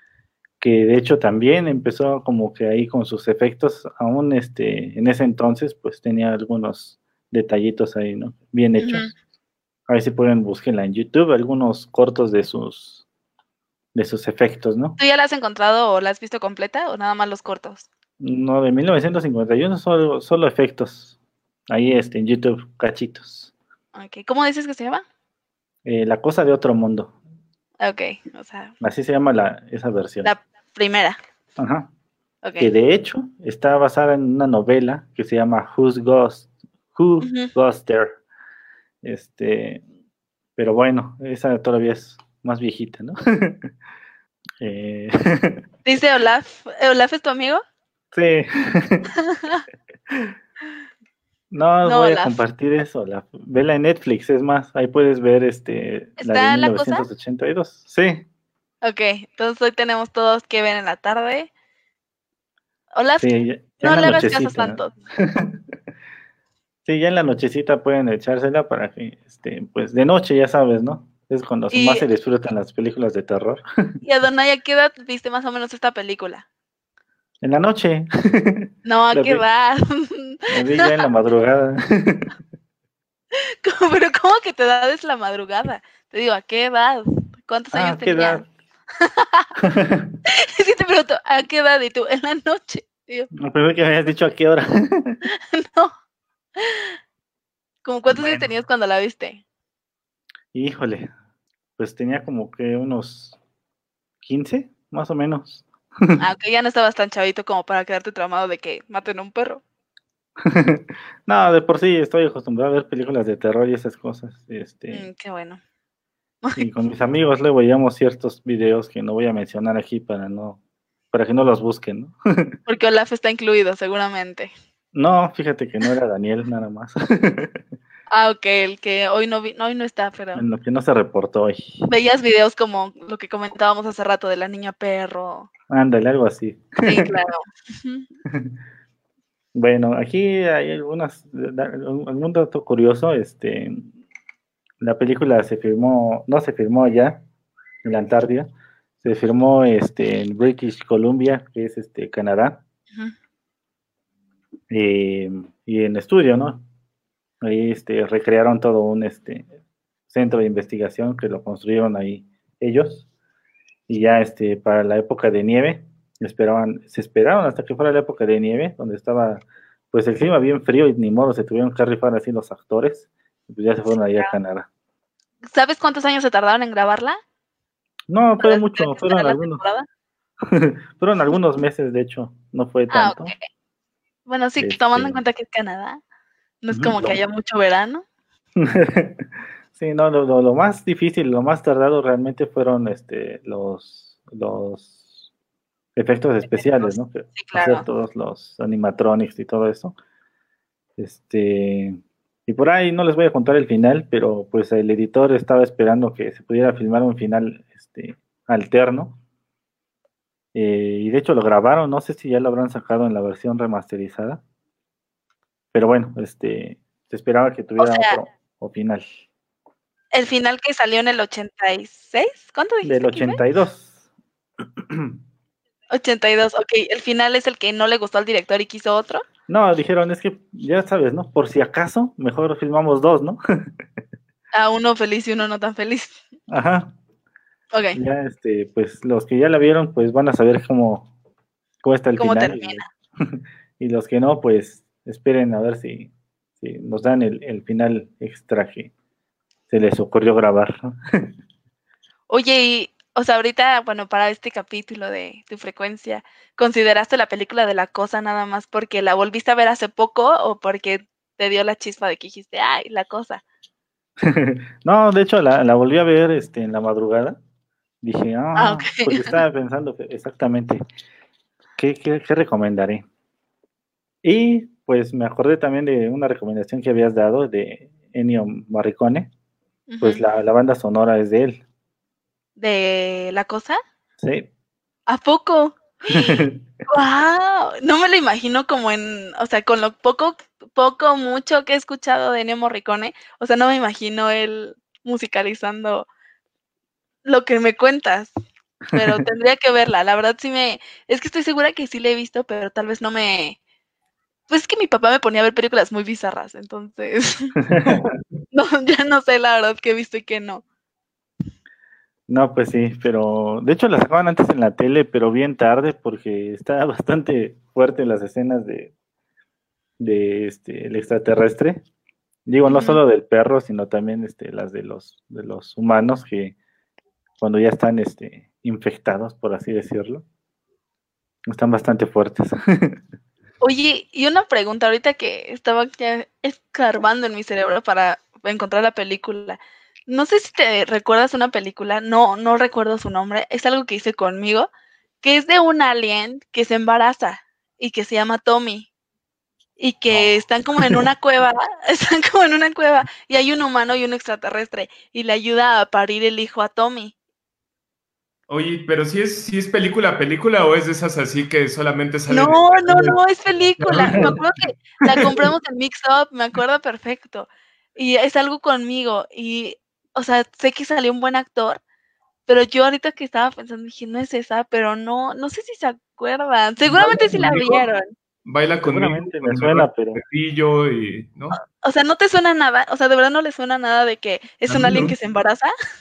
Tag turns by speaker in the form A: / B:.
A: que de hecho también empezó como que ahí con sus efectos, aún este, en ese entonces, pues tenía algunos detallitos ahí, ¿no? Bien hechos. A ver si pueden buscarla en YouTube, algunos cortos de sus de sus efectos, ¿no?
B: ¿Tú ya la has encontrado o la has visto completa o nada más los cortos?
A: No, de 1951 solo, solo efectos. Ahí este, en YouTube, cachitos.
B: ¿cómo dices que se llama?
A: Eh, la cosa de otro mundo.
B: Ok, o sea.
A: Así se llama la, esa versión.
B: La primera.
A: Ajá. Okay. Que de hecho está basada en una novela que se llama Who's Ghost, Who Goes There este, pero bueno, esa todavía es más viejita, ¿no?
B: eh... Dice Olaf, ¿Olaf es tu amigo?
A: Sí. no, voy a compartir eso, Olaf. Vela en Netflix, es más, ahí puedes ver este
B: la de
A: 1982. Cosa? Sí.
B: Ok, entonces hoy tenemos todos que ver en la tarde. Olaf, no le hagas caso tanto.
A: Sí, ya en la nochecita pueden echársela para que, este, pues de noche ya sabes, ¿no? Es cuando más se disfrutan las películas de terror.
B: ¿Y a ¿a qué edad viste más o menos esta película?
A: En la noche.
B: No, ¿a qué edad?
A: La vi ya en la madrugada.
B: Pero ¿cómo que te edad es la madrugada? Te digo, ¿a qué edad? ¿Cuántos ah, años ¿a qué Edad? sí, te pregunto, ¿a qué edad? Y tú, en la noche.
A: Lo primero que me habías dicho, ¿a qué hora?
B: no. ¿Cómo cuántos años tenías cuando la viste?
A: Híjole, pues tenía como que unos 15, más o menos.
B: Aunque ya no estabas tan chavito como para quedarte traumado de que maten a un perro.
A: no, de por sí estoy acostumbrado a ver películas de terror y esas cosas. Este,
B: mm, qué bueno.
A: y con mis amigos le veíamos ciertos videos que no voy a mencionar aquí para no, para que no los busquen, ¿no?
B: Porque Olaf está incluido, seguramente.
A: No, fíjate que no era Daniel nada más.
B: Ah, ok, el que hoy no, vi, hoy no está, pero...
A: En lo que no se reportó hoy.
B: Veías videos como lo que comentábamos hace rato de la niña perro.
A: Ándale, algo así.
B: Sí, claro.
A: bueno, aquí hay algunas, algún dato curioso, este, la película se firmó, no se firmó allá, en la Antártida, se firmó este, en British Columbia, que es este, Canadá. Eh, y en estudio, ¿no? Ahí este, recrearon todo un este, centro de investigación que lo construyeron ahí ellos. Y ya este, para la época de nieve, esperaban, se esperaron hasta que fuera la época de nieve, donde estaba pues el clima bien frío y ni modo, se tuvieron que rifar así los actores, y pues ya se fueron ahí a Canadá.
B: ¿Sabes cuántos años se tardaron en grabarla?
A: No, fue mucho, fueron algunos. fueron algunos meses, de hecho, no fue ah, tanto.
B: Bueno, sí, tomando en este cuenta que es Canadá, no es como que haya mucho verano.
A: sí, no, lo, más difícil, lo más tardado realmente fueron este los los efectos especiales, ¿no?
B: Sí, claro.
A: todos los animatronics y todo eso. Este, Y por ahí no les voy a contar el final, pero pues el editor estaba esperando que se pudiera filmar un final este, alterno. Eh, y de hecho lo grabaron, no sé si ya lo habrán sacado en la versión remasterizada. Pero bueno, este, se esperaba que tuviera otro final.
B: El final que salió en el 86, ¿cuánto dijiste?
A: Del 82.
B: 82, ok. ¿El final es el que no le gustó al director y quiso otro?
A: No, dijeron, es que ya sabes, ¿no? Por si acaso, mejor filmamos dos, ¿no?
B: A uno feliz y uno no tan feliz.
A: Ajá. Ok. Ya, este, pues los que ya la vieron, pues van a saber cómo, cómo está el ¿Cómo termina? Y, los que no, pues esperen a ver si, si nos dan el, el final extra que se les ocurrió grabar.
B: Oye, y o sea, ahorita, bueno, para este capítulo de tu frecuencia, ¿consideraste la película de la cosa nada más porque la volviste a ver hace poco o porque te dio la chispa de que dijiste, ay, la cosa?
A: no, de hecho la, volví a ver este, en la madrugada. Dije, ah, ah porque estaba pensando exactamente ¿qué, qué, recomendaré. Y pues me acordé también de una recomendación que habías dado de Ennio Morricone. Pues la, la banda sonora es de él
B: de la cosa?
A: Sí.
B: ¿A poco? ¡Wow! No me lo imagino como en, o sea, con lo poco, poco, mucho que he escuchado de Nemo Morricone, o sea, no me imagino él musicalizando lo que me cuentas, pero tendría que verla, la verdad sí me, es que estoy segura que sí la he visto, pero tal vez no me, pues es que mi papá me ponía a ver películas muy bizarras, entonces, no, ya no sé la verdad que he visto y que no.
A: No, pues sí, pero de hecho la sacaban antes en la tele, pero bien tarde porque está bastante fuerte las escenas de, de este el extraterrestre. Digo, no solo del perro, sino también este las de los de los humanos que cuando ya están este infectados, por así decirlo, están bastante fuertes.
B: Oye, y una pregunta ahorita que estaba ya escarbando en mi cerebro para encontrar la película. No sé si te recuerdas una película, no, no recuerdo su nombre, es algo que hice conmigo, que es de un alien que se embaraza y que se llama Tommy y que están como en una cueva, están como en una cueva y hay un humano y un extraterrestre y le ayuda a parir el hijo a Tommy.
C: Oye, pero si es, si es película, película o es de esas así que solamente sale.
B: No, no, no, es película. Me acuerdo que la compramos en Mix Up, me acuerdo perfecto. Y es algo conmigo. Y o sea, sé que salió un buen actor, pero yo ahorita que estaba pensando dije, no es esa, pero no, no sé si se acuerdan. Seguramente sí la vieron.
C: Baila con
A: me suena, pero.
C: Y, ¿no?
B: O sea, no te suena nada, o sea, de verdad no le suena nada de que es un alien que se embaraza.